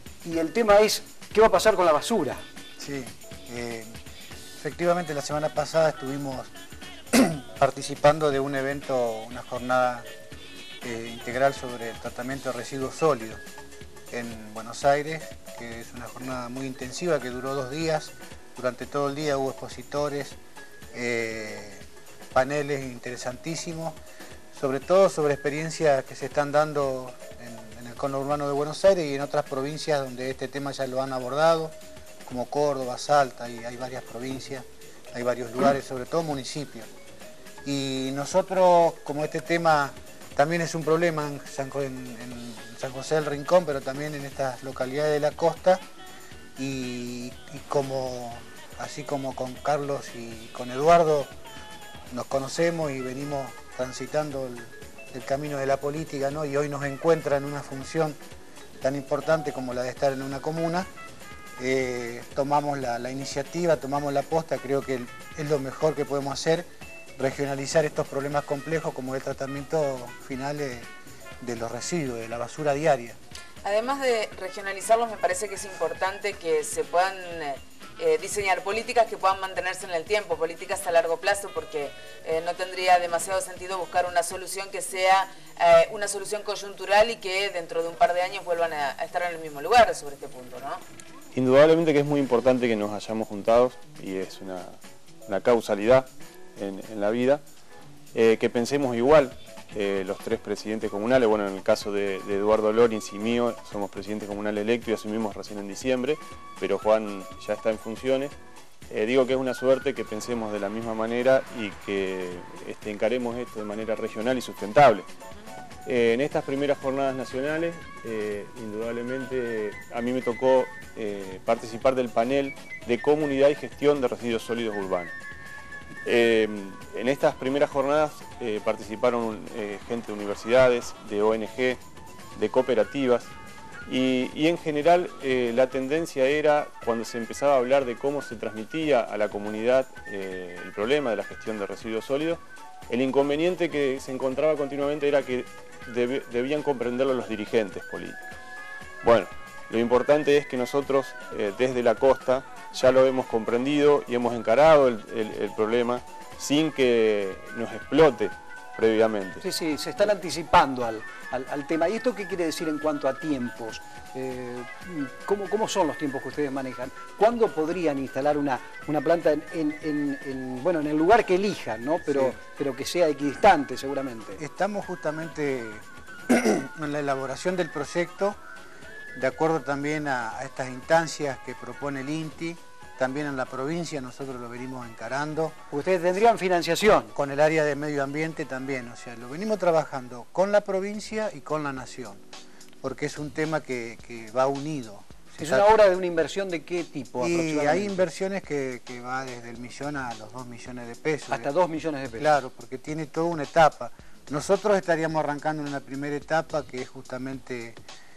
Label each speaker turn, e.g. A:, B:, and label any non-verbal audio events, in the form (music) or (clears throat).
A: y el tema es qué va a pasar con la basura.
B: Sí, eh, efectivamente la semana pasada estuvimos (clears throat) participando de un evento, una jornada eh, integral sobre el tratamiento de residuos sólidos en Buenos Aires, que es una jornada muy intensiva que duró dos días. Durante todo el día hubo expositores, eh, paneles interesantísimos, sobre todo sobre experiencias que se están dando en, en el conurbano de Buenos Aires y en otras provincias donde este tema ya lo han abordado, como Córdoba, Salta, y hay varias provincias, hay varios lugares, sobre todo municipios. Y nosotros, como este tema también es un problema en San, José del Rincón, pero también en estas localidades de la costa, y, y como, así como con Carlos y con Eduardo nos conocemos y venimos transitando el, el camino de la política, ¿no? y hoy nos encuentra en una función tan importante como la de estar en una comuna, eh, tomamos la, iniciativa, tomamos la posta, creo que es lo mejor que podemos hacer, regionalizar estos problemas complejos como el tratamiento final de los residuos, de la basura diaria.
C: Además de regionalizarlos, me parece que es importante que se puedan eh, eh, diseñar políticas que puedan mantenerse en el tiempo, políticas a largo plazo, porque eh, no tendría demasiado sentido buscar una solución que sea una solución coyuntural y que dentro de un par de años vuelvan a, estar en el mismo lugar sobre este punto, ¿no?
D: Indudablemente que es muy importante que nos hayamos juntado y es una, causalidad en, la vida, que pensemos igual eh, los tres presidentes comunales, bueno en el caso de, Eduardo Lorenz y mío somos presidentes comunales electos y asumimos recién en diciembre, pero Juan ya está en funciones. Eh, digo que es una suerte que pensemos de la misma manera y que este, encaremos esto de manera regional y sustentable. Eh, en estas primeras jornadas nacionales, indudablemente a mí me tocó participar del panel de comunidad y gestión de residuos sólidos urbanos. Eh, en estas primeras jornadas eh, participaron eh, gente de universidades, de ONG, de cooperativas y, en general eh, la tendencia era cuando se empezaba a hablar de cómo se transmitía a la comunidad el problema de la gestión de residuos sólidos, el inconveniente que se encontraba continuamente era que debían comprenderlo los dirigentes políticos. Bueno, lo importante es que nosotros eh, desde la costa ya lo hemos comprendido y hemos encarado el, el- el problema sin que nos explote previamente.
A: Sí, sí, se están anticipando al, al- al tema. ¿Y esto qué quiere decir en cuanto a tiempos? Eh, ¿cómo, cómo son los tiempos que ustedes manejan? ¿Cuándo podrían instalar una, una planta en, en- en- en, bueno, en el lugar que elijan, ¿no? pero,
B: Sí.
A: pero que sea equidistante seguramente?
B: Estamos justamente (clears throat) en la elaboración del proyecto, de acuerdo también a, a estas instancias que propone el INTI, también en la provincia nosotros lo venimos encarando,
A: Ustedes tendrían financiación.
B: con el área de medio ambiente también, o sea, lo venimos trabajando con la provincia y con la nación, porque es un tema que, que va unido.
A: ¿Es una obra de una inversión de qué tipo?
B: Y hay inversiones que, que va desde el millón a los dos millones de pesos.
A: Hasta 2 millones de pesos.
B: Claro, porque tiene toda una etapa. Nosotros estaríamos arrancando en una primera etapa que es justamente